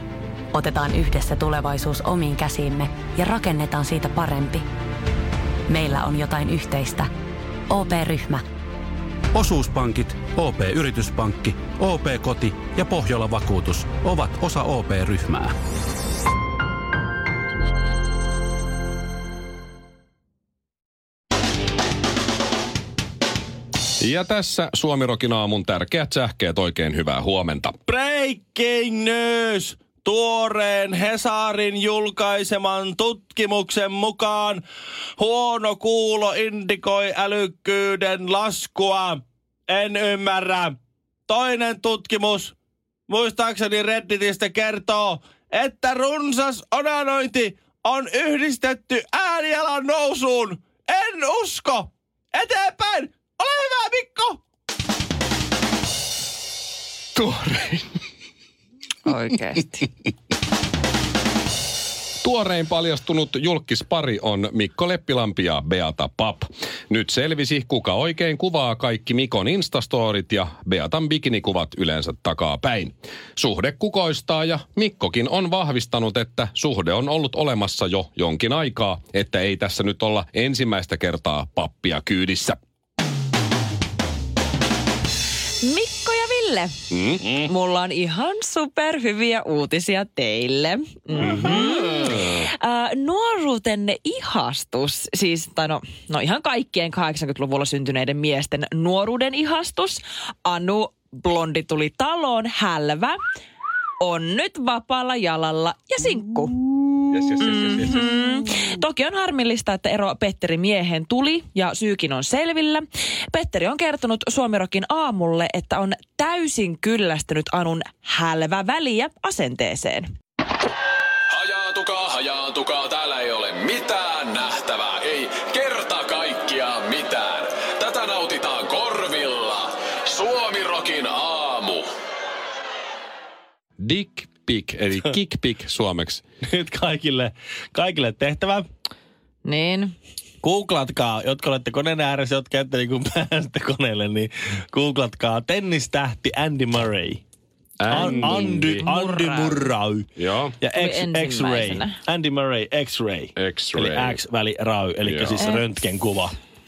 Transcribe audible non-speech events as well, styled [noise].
Otetaan yhdessä tulevaisuus omiin käsiimme ja rakennetaan siitä parempi. Meillä on jotain yhteistä. OP-ryhmä. Osuuspankit, OP-yrityspankki, OP-koti ja Pohjola-vakuutus ovat osa OP-ryhmää. Ja tässä Suomirokin aamun tärkeät sähkeet. Oikein hyvää huomenta. Breaking news! Tuoreen Hesarin julkaiseman tutkimuksen mukaan huono kuulo indikoi älykkyyden laskua. En ymmärrä. Toinen tutkimus, muistaakseni Redditistä kertoo, että runsas onanointi on yhdistetty äänialan nousuun. En usko! Eteenpäin! Ole hyvä, Mikko! Tuorein. Oikeesti. Tuorein paljastunut julkispari on Mikko Leppilampi ja Beata Pap. Nyt selvisi, kuka oikein kuvaa kaikki Mikon instastorit ja Beatan bikinikuvat yleensä takapäin. Suhde kukoistaa ja Mikkokin on vahvistanut, että suhde on ollut olemassa jo jonkin aikaa, että ei tässä nyt olla ensimmäistä kertaa pappia kyydissä. [laughs] Mikko ja Ville, mm-hmm. mulla on ihan superhyviä uutisia teille. Mm-hmm. Äh, nuoruutenne ihastus, siis tai no, no ihan kaikkien 80-luvulla syntyneiden miesten nuoruuden ihastus, Anu Blondi tuli taloon, hälvä, on nyt vapaalla jalalla ja sinkku. Yes, yes, yes, yes, yes, yes. Mm. Toki on harmillista, että ero Petteri miehen tuli ja syykin on selvillä. Petteri on kertonut Suomirokin aamulle, että on täysin kyllästynyt Anun hälvä väliä asenteeseen. Hajaantukaa, hajaantukaa, täällä ei ole mitään nähtävää, ei kerta kaikkiaan mitään. Tätä nautitaan korvilla. Suomirokin aamu. Dick pic, [laughs] eli kick pic suomeksi. Nyt kaikille, kaikille tehtävä. Niin. Googlatkaa, jotka olette koneen ääressä, jotka ette niin [laughs] päästä koneelle, niin googlatkaa tennistähti Andy Murray. An- Andy, Andy Murray. Joo. Ja Tuli X, X-ray. ensimmäisenä. Andy Murray, X-ray. X-ray. Eli X väli Ray, eli Joo. siis röntgenkuva.